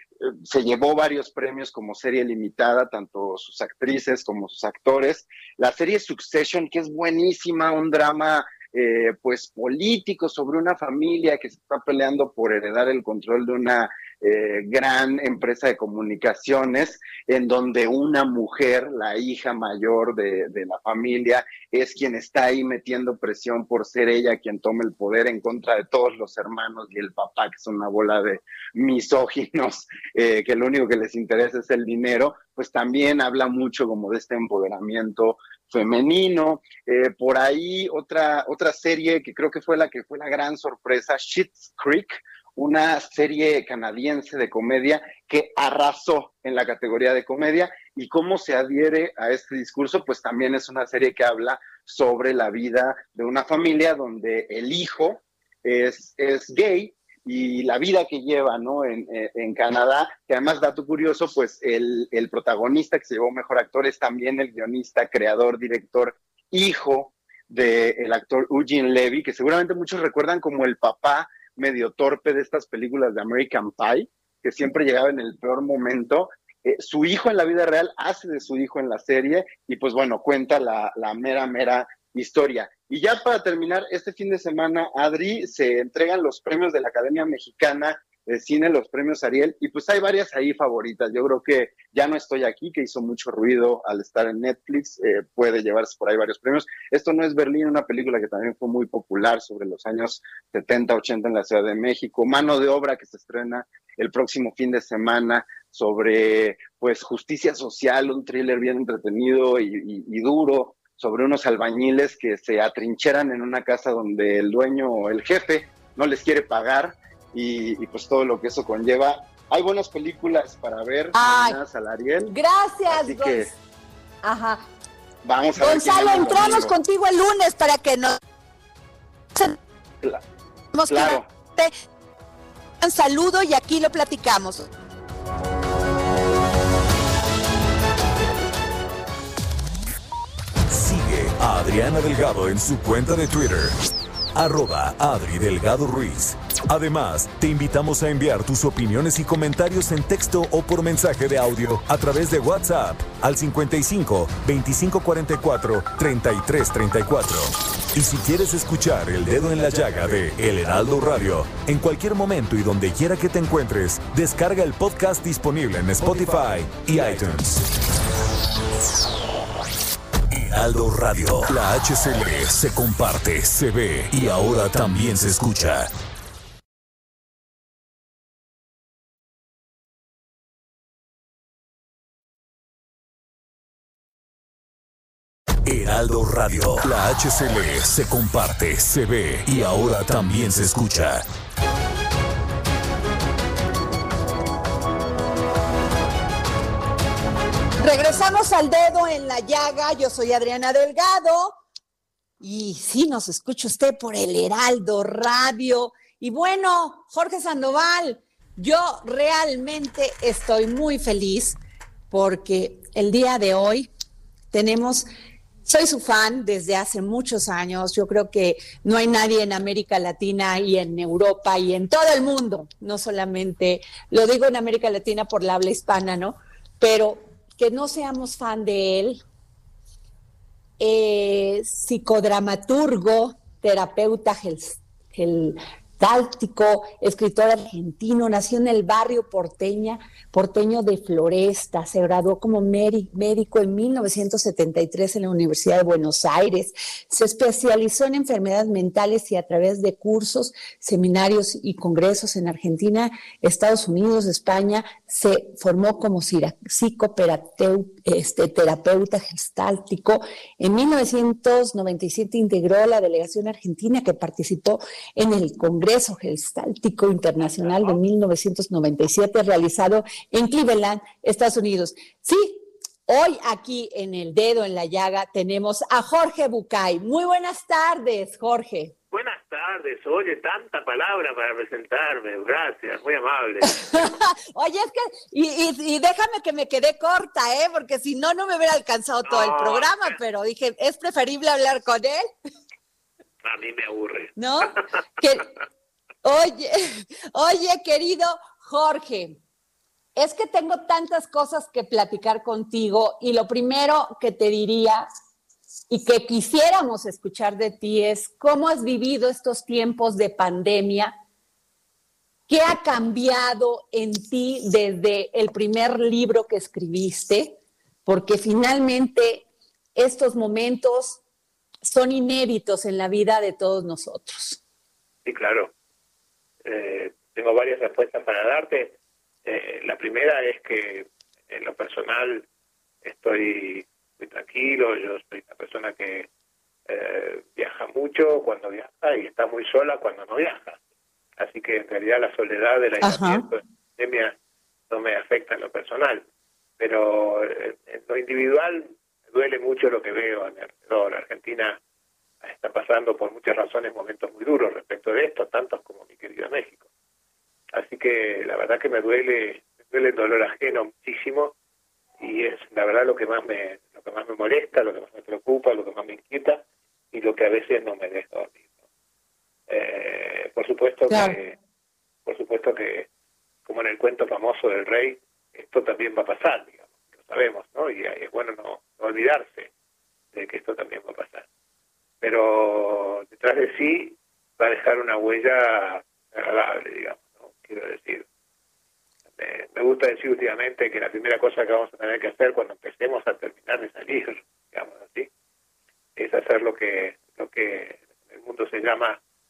Eh, se llevó varios premios como serie limitada, tanto sus actrices como sus actores. La serie Succession, que es buenísima, un drama eh, pues político sobre una familia que se está peleando por heredar el control de una eh, gran empresa de comunicaciones en donde una mujer, la hija mayor de, la familia, es quien está ahí metiendo presión por ser ella quien tome el poder en contra de todos los hermanos y el papá, que es una bola de misóginos, eh, que lo único que les interesa es el dinero, pues también habla mucho como de este empoderamiento femenino. Eh, por ahí otra, otra serie que creo que fue la que fue la gran sorpresa, Shit's Creek, una serie canadiense de comedia que arrasó en la categoría de comedia y cómo se adhiere a este discurso, pues también es una serie que habla sobre la vida de una familia donde el hijo es, es gay y la vida que lleva ¿no? en, en, Canadá, que además, dato curioso, pues el, el protagonista que se llevó mejor actor es también el guionista, creador, director, hijo del actor Eugene Levy, que seguramente muchos recuerdan como el papá medio torpe de estas películas de American Pie, que siempre llegaba en el peor momento. Eh, su hijo en la vida real hace de su hijo en la serie y pues bueno, cuenta la, la mera, mera historia. Y ya para terminar, este fin de semana, Adri, se entregan los premios de la Academia Mexicana cine, los premios Ariel, y pues hay varias ahí favoritas. Yo creo que Ya no estoy aquí, que hizo mucho ruido al estar en Netflix, eh, puede llevarse por ahí varios premios. Esto no es Berlín, una película que también fue muy popular sobre los años 70, 80 en la Ciudad de México. Mano de obra que se estrena el próximo fin de semana sobre pues justicia social, un thriller bien entretenido y, duro sobre unos albañiles que se atrincheran en una casa donde el dueño o el jefe no les quiere pagar y, pues todo lo que eso conlleva. Hay buenas películas para ver, Salariel. Gracias, Así que, Ajá. Vamos a Gonzalo, entramos contigo el lunes para que nos... Claro. Un saludo y aquí lo platicamos. Sigue a Adriana Delgado en su cuenta de Twitter arroba Adri Delgado Ruiz. Además, te invitamos a enviar tus opiniones y comentarios en texto o por mensaje de audio a través de WhatsApp al 55 2544 3334. Y si quieres escuchar El Dedo en la Llaga de El Heraldo Radio, en cualquier momento y donde quiera que te encuentres, descarga el podcast disponible en Spotify y iTunes. Heraldo Radio. La HCL se comparte, se ve y ahora también se escucha. Heraldo Radio. La HCL se comparte, se ve y ahora también se escucha. Regresamos al dedo en la llaga. Yo soy Adriana Delgado. Y sí, nos escucha usted por el Heraldo Radio. Y bueno, Jorge Sandoval, yo realmente estoy muy feliz porque el día de hoy tenemos, soy su fan desde hace muchos años. Yo creo que no hay nadie en América Latina y en Europa y en todo el mundo, no solamente, lo digo en América Latina por la habla hispana, ¿no? Pero que no seamos fan de él, eh, psicodramaturgo, terapeuta el táctico, escritor argentino, nació en el barrio porteña, porteño de Floresta, se graduó como médico en 1973 en la Universidad de Buenos Aires, se especializó en enfermedades mentales y a través de cursos, seminarios y congresos en Argentina, Estados Unidos, España, se formó como psicoterapeuta este, terapeuta gestáltico. En 1997 integró la delegación argentina que participó en el Congreso Gestáltico Internacional de 1997 realizado en Cleveland, Estados Unidos. Sí, Hoy aquí en el dedo en la llaga tenemos a Jorge Bucay. Muy buenas tardes, Jorge. Buenas tardes, oye, tanta palabra para presentarme, gracias, muy amable. oye, es que, y, déjame que me quedé corta, ¿eh? Porque si no, no me hubiera alcanzado todo el programa, pero dije, es preferible hablar con él. A mí me aburre. ¿No? oye, oye, querido Jorge, es que tengo tantas cosas que platicar contigo y lo primero que te diría y que quisiéramos escuchar de ti es cómo has vivido estos tiempos de pandemia, qué ha cambiado en ti desde el primer libro que escribiste, porque finalmente estos momentos son inéditos en la vida de todos nosotros. Sí, claro. Eh, tengo varias respuestas para darte. Eh, la primera es que en lo personal estoy muy tranquilo, yo soy una persona que eh, viaja mucho cuando viaja y está muy sola cuando no viaja. Así que en realidad la soledad del aislamiento de la pandemia no me afecta en lo personal. Pero eh, en lo individual me duele mucho lo que veo en alrededor. Argentina está pasando por muchas razones momentos muy duros respecto de esto, tantos como mi querido México. Así que la verdad que me duele, me duele el dolor ajeno muchísimo y es la verdad lo que más me lo que más me molesta, lo que más me preocupa, lo que más me inquieta y lo que a veces no me deja dormir. Eh, por supuesto que por supuesto que como en el cuento famoso del rey esto también va a pasar, digamos, lo sabemos, ¿no? Y es bueno no, olvidarse de que esto también va a pasar. Pero detrás de sí va a dejar una huella agradable, digamos, gusta decir últimamente que la primera cosa que vamos a tener que hacer cuando empecemos a terminar de salir, digamos así, es hacer lo que lo que en el mundo se llama,